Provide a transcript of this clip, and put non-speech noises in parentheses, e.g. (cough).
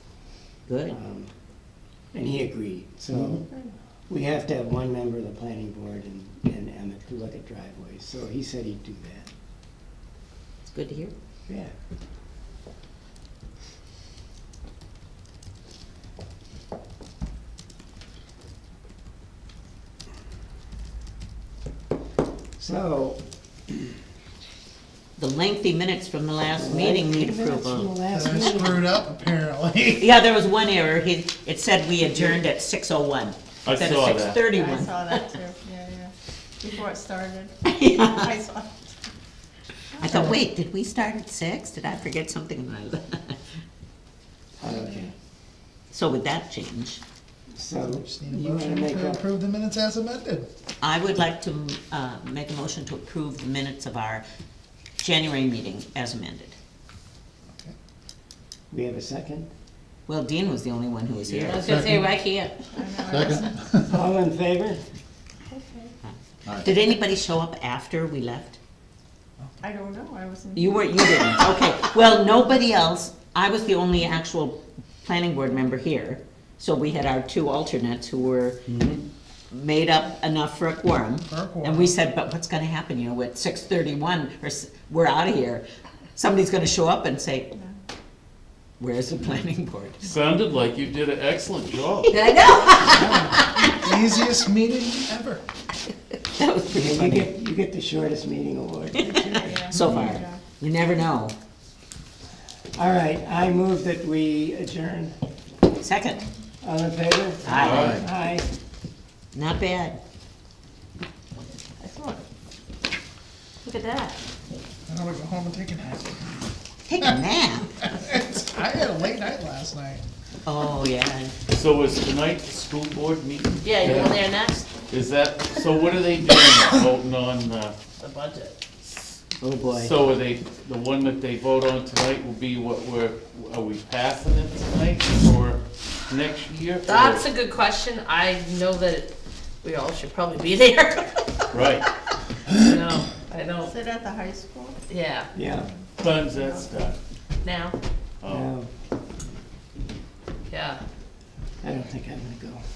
Good. Um, And he agreed, Mm-hmm. so we have to have one member of the planning board and, and Emmett to look at driveways, so he said he'd do that. It's good to hear. Yeah. So. The lengthy minutes from the last meeting need Minutes from the approval. last I meeting. screwed (laughs) up apparently. (laughs) Yeah, there was one error. He, it said we adjourned at six oh one. I instead of saw that. six I thirty-one. saw that too, yeah, yeah, before (laughs) it started. I saw it. I thought, wait, did we start at six? Did I forget something? (laughs) Okay, So would that change? so Just need you a want to motion make to a approve the minutes as amended. I would like to, uh, make a motion to approve the minutes of our January meeting as amended. We have a second? Well, Dean was the only one who was here. I was gonna say, why can't? I know, I wasn't- Second. All in favor? okay. Did anybody show up after we left? I don't know, I wasn't. You weren't, you didn't, okay. Well, nobody else, I was the only actual planning board member here. So we had our two alternates who were made up enough for a quorum. Mm-hmm. For a quorum. And we said, but what's gonna happen, you know, at six thirty-one, or s- we're out of here. Somebody's gonna show up and say, where's the planning board? Sounded like you did an excellent job. I know. Easiest meeting ever. That was pretty You funny, get, you get the shortest meeting award. Yeah. so far. Mm-hmm. Yeah. You never know. All right, I move that we adjourn. Second, All in favor? Aye. Aye. not bad. I saw it. Look at that. I don't wanna go home and take a nap. (laughs) Take a nap. It's- I had a late night last night. Oh, yeah. So is tonight the school board meeting? Yeah, you go there next, Is that, so what are they doing, (coughs) voting on, uh, the budget. Oh, boy. so are they, the one that they vote on tonight will be what we're, are we passing it tonight or next year? That's a good question. I know that we all should probably be there. (laughs) Right, No, I don't, Is it at the high school? yeah, Yeah. times that stuff. now, Oh. No, yeah. I don't think I'm